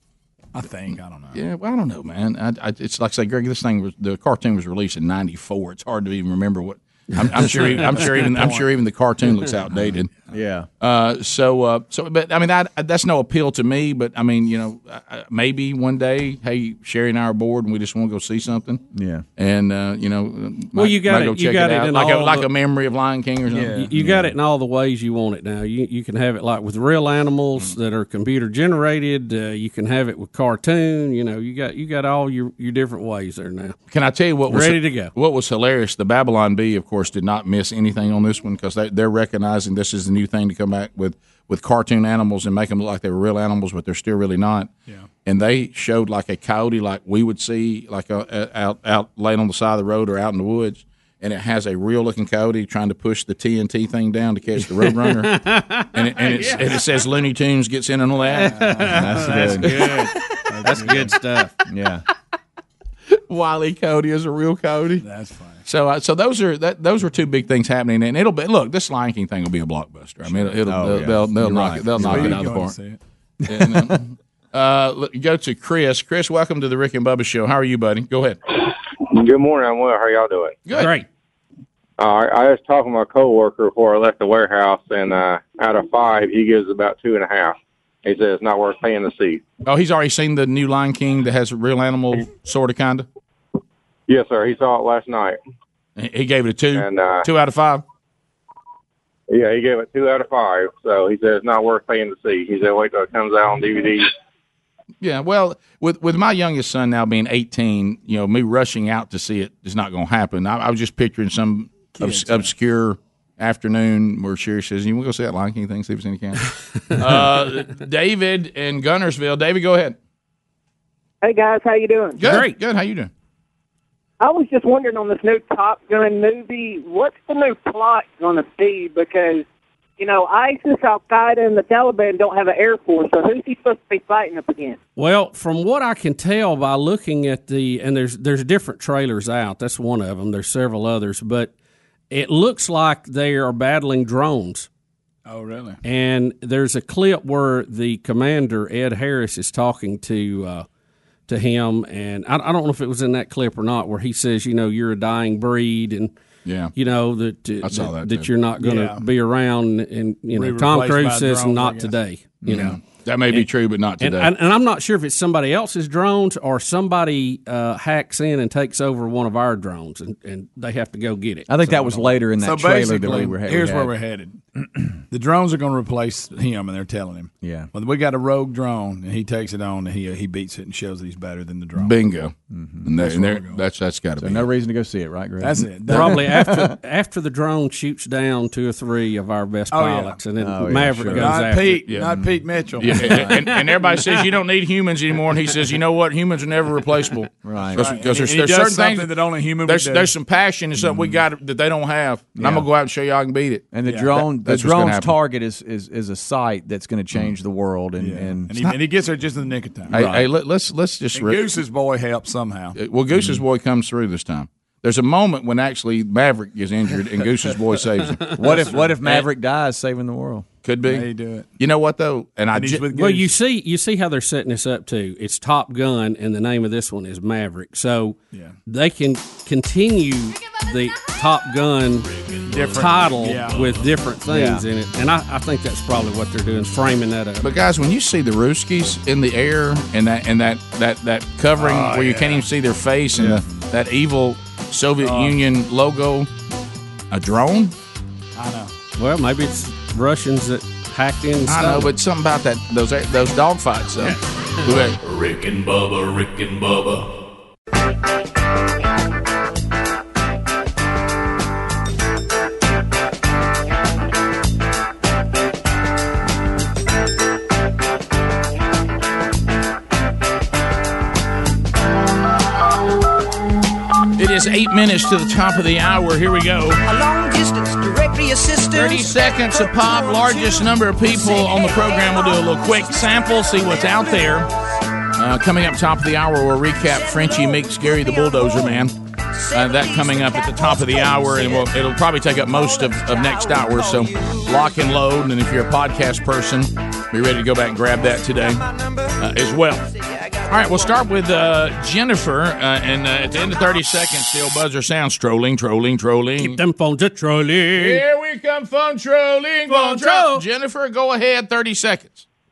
I think I don't know. Yeah. Well, I don't know, man. I, I, it's like I say, Greg. This thing was the cartoon was released in '94. It's hard to even remember what. I'm, I'm sure. e, I'm sure. Even I'm sure. Even the cartoon looks outdated. Yeah. Uh, so, uh, so, but I mean, I, that's no appeal to me. But I mean, you know, I- I- maybe one day, hey, Sherry and I are bored, and we just want to go see something. Yeah. And uh, you know, Well, might- you got might it- go you check got it out. in like a, all like the- a memory of Lion King or something. You, you got it in all the ways you want it now. You you can have it like with real animals that are computer generated. Uh, you can have it with cartoon. You know, you got you got all your, your different ways there now. Can I tell you what was Ready to go. What was hilarious? The Babylon Bee, of course, did not miss anything on this one because they, they're recognizing this is the new thing to come back with with cartoon animals and make them look like they were real animals, but they're still really not. Yeah. And they showed like a coyote, like we would see, like uh uh out out laying on the side of the road or out in the woods, and it has a real looking coyote trying to push the TNT thing down to catch the roadrunner, and it, and, it's, and it says Looney Tunes gets in on all that. Uh, That's That's good. good. That's good stuff. Yeah. Wiley Cody is a real Cody. That's funny. So, uh, so those are that, those are two big things happening, and it'll be look. This Lion King thing will be a blockbuster. I mean, it'll, it'll Oh, they'll, yeah. they'll, they'll You're knock right. it they'll You're knock right. it out of Going to the park. And, uh, uh, let- go to Chris. Chris, welcome to the Rick and Bubba Show. How are you, buddy? Go ahead. Good morning. I'm well. How y'all doing? Good. Great. All right. I was talking to my coworker before I left the warehouse, and uh, out of five, he gives about two and a half. He says it's not worth paying to see. Oh, he's already seen the new Lion King that has a real animal, sort of, kind of. Yes, sir. He saw it last night. He gave it a two, And uh, two out of five. yeah, he gave it two out of five. So he says it's not worth paying to see. He said wait till it comes out on DVD. Yeah, well, with with my youngest son now being eighteen, you know, me rushing out to see it is not going to happen. I, I was just picturing some obs- obscure afternoon where Sherry says, "You want to go see that Lion King thing? See if it's any can." uh, David in Gunnersville. David, go ahead. Hey guys, how you doing? Good, good. How you doing? I was just wondering on this new Top Gun movie, what's the new plot going to be? Because you know, ISIS, Al Qaeda, and the Taliban don't have an air force, so who's he supposed to be fighting up against? Well, from what I can tell by looking at the and there's there's different trailers out. That's one of them. There's several others, but it looks like they are battling drones. Oh, really? And there's a clip where the commander Ed Harris is talking to uh, to him, and I, I don't know if it was in that clip or not, where he says, you know, you're a dying breed, and Yeah. you know that I saw that, too. you're not going to Yeah. be around, and you know, Be Tom replaced Cruise by says drones, I not guess. today, you Yeah. know. That may be true, but not And, today. and, and I'm not sure if it's somebody else's drones or somebody uh, hacks in and takes over one of our drones, and, and they have to go get it. I think that was later in that trailer that we basically, were. we Here's had. where we're headed. the drones are going to replace him, and they're telling him, Yeah. "Well, we got a rogue drone, and he takes it on, and he he beats it and shows that he's better than the drone." Bingo. And, there, Mm-hmm. That's and where there- that's that's got to Mm-hmm. So be. no reason to go see it, right, Greg? That's it. Probably after after the drone shoots down two or three of our best Oh, yeah. pilots, and then Oh, yeah, Maverick sure. goes Not after. Pete, it. not Pete Mitchell. Yeah, and, and- and everybody says you don't need humans anymore, and he says, you know what, humans are never replaceable. Right. Because Right. there's, And he there's does certain something Mm. things that only a human would There's do. there's some passion and something we got that they don't have, and I'm Yeah. gonna go out and show you I can beat it. And the Yeah. drone, That- the that's what's gonna drone's happen. target is, is is a site that's going to change the world, and and, And he, and he gets there just in the nick of time. Hey, hey, let, us let's just And re- Goose's boy helps somehow. Uh, Well, Goose's Mm-hmm. boy comes through this time. There's a moment when actually Maverick is injured and Goose's boy saves him. what if what if Maverick dies saving the world? Could be. They do it. You know what though, and, I ju- well, you see, you see how they're setting this up too. It's Top Gun, and the name of this one is Maverick. So they can continue the Top Gun title Yeah. with different things Yeah. in it, and I, I think that's probably what they're doing, is framing that up. But guys, when you see the Ruskies in the air and that and that that that covering Oh, where you yeah. can't even see their face and that evil Soviet Union logo, a drone. I know. Well, maybe it's Russians that hacked in. I know, but something about that those those dogfights. though. Go ahead. Rick and Bubba, Rick and Bubba. is eight minutes to the top of the hour. Here we go. A long distance directory assistance. 30 seconds of pop, largest number of people on the program. We'll do a little quick sample, see what's out there. Uh, coming up top of the hour, we'll recap Frenchie Mix, Gary the Bulldozer Man. Uh, that coming up at the top of the hour, and we'll, it'll probably take up most of, of next hour. So lock and load, and if you're a podcast person, be ready to go back and grab that today uh, as well. All right, we'll start with uh, Jennifer, and uh, at the end of 30 seconds, still buzzer sounds trolling, trolling, trolling. Keep them phones a trolling. Here we come, phone trolling, phone troll. Jennifer, go ahead, 30 seconds.